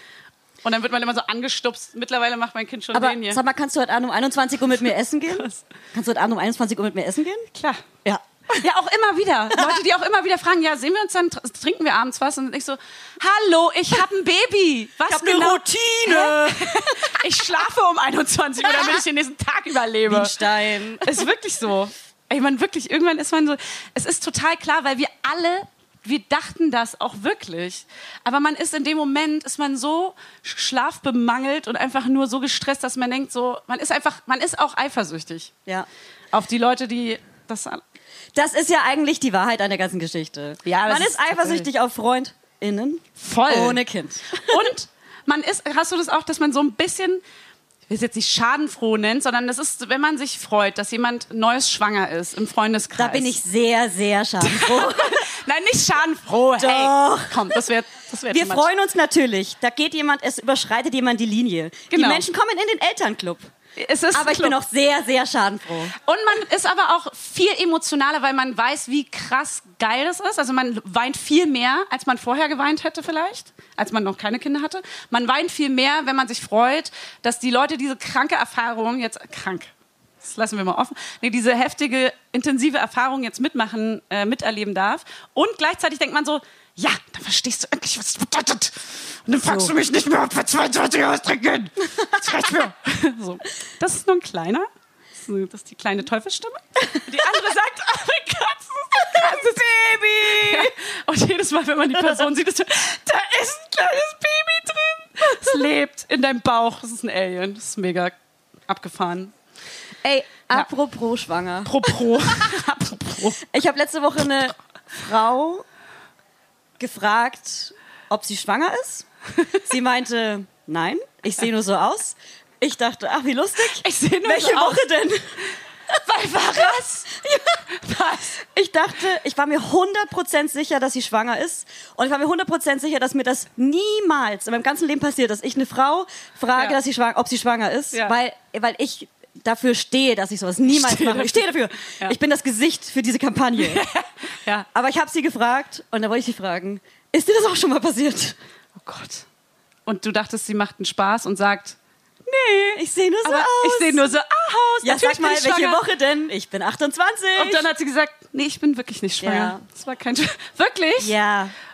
Und dann wird man immer so angestupst. Mittlerweile macht mein Kind schon Aber den hier. sag mal, kannst du heute Abend um 21 Uhr mit mir essen gehen? Krass. Kannst du heute Abend um 21 Uhr mit mir essen gehen? Klar. Ja. Ja, auch immer wieder. Leute, die auch immer wieder fragen, ja, sehen wir uns dann, tr- trinken wir abends was? Und ich so, hallo, ich habe ein Baby. Was genau? Ich hab eine Routine. Hä? Ich schlafe um 21 Uhr, damit ich den nächsten Tag überlebe. Wie ein Stein. Ist wirklich so. Ey, man, wirklich, irgendwann ist man so. Es ist total klar, weil wir alle, wir dachten das auch wirklich. Aber man ist in dem Moment, ist man so sch- schlafbemangelt und einfach nur so gestresst, dass man denkt, so, man ist einfach, man ist auch eifersüchtig. Ja. Auf die Leute, die das. Das ist ja eigentlich die Wahrheit an der ganzen Geschichte. Ja, das Man ist ist- eifersüchtig auf FreundInnen Voll. ohne Kind. Und man ist, hast du das auch, dass man so ein bisschen, ich will es jetzt nicht schadenfroh nennen, sondern das ist, wenn man sich freut, dass jemand Neues schwanger ist im Freundeskreis. Da bin ich sehr, sehr schadenfroh. Nein, nicht schadenfroh, hey. Doch. Komm, das wird das wär Wir too much. freuen uns natürlich. Da geht jemand, es überschreitet jemand die Linie. Genau. Die Menschen kommen in den Elternclub. Es ist Aber ich Club. bin auch sehr, sehr schadenfroh. Und man ist aber auch viel emotionaler, weil man weiß, wie krass geil das ist. Also man weint viel mehr, als man vorher geweint hätte vielleicht, als man noch keine Kinder hatte. Man weint viel mehr, wenn man sich freut, dass die Leute diese kranke Erfahrung jetzt krank. Das lassen wir mal offen. Nee, diese heftige, intensive Erfahrung jetzt mitmachen, äh, miterleben darf. Und gleichzeitig denkt man so, ja, dann verstehst du endlich, was es bedeutet. Und dann fragst du mich nicht mehr, ob wir 22 Jahre trinken. Das reicht mir. so. Das ist nur ein kleiner. Das ist die kleine Teufelsstimme. Und die andere sagt, oh mein Gott, das ist ein krasses Baby. Ja. Und jedes Mal, wenn man die Person sieht, ist so, da ist ein kleines Baby drin. Es lebt in deinem Bauch. Das ist ein Alien. Das ist mega abgefahren. Ey, apropos schwanger. Pro pro. Apropos. Ich habe letzte Woche eine Frau gefragt, ob sie schwanger ist. Sie meinte, nein, ich sehe nur so aus. Ich dachte, ach, wie lustig. Ich sehe nur Welche so aus. Woche denn? Weil war das? Ja. Was? Ich dachte, ich war mir 100% sicher, dass sie schwanger ist. Und ich war mir 100% sicher, dass mir das niemals in meinem ganzen Leben passiert, dass ich eine Frau frage, Ja. dass sie schwanger, ob sie schwanger ist. Ja. Weil, weil ich dafür stehe, dass ich sowas niemals Stehe mache. Ich stehe dafür. Ja. Ich bin das Gesicht für diese Kampagne. Ja. Aber ich habe sie gefragt und da wollte ich sie fragen, ist dir das auch schon mal passiert? Oh Gott. Und du dachtest, sie macht einen Spaß und sagt, Nee, ich sehe nur so aber aus. ich sehe nur so aus. ja, Natürlich sag mal, bin ich welche schwanger. Woche denn? Ich bin 28. Und dann hat sie gesagt, nee, ich bin wirklich nicht schwanger. Ja. Das war kein Sch- Wirklich? ja.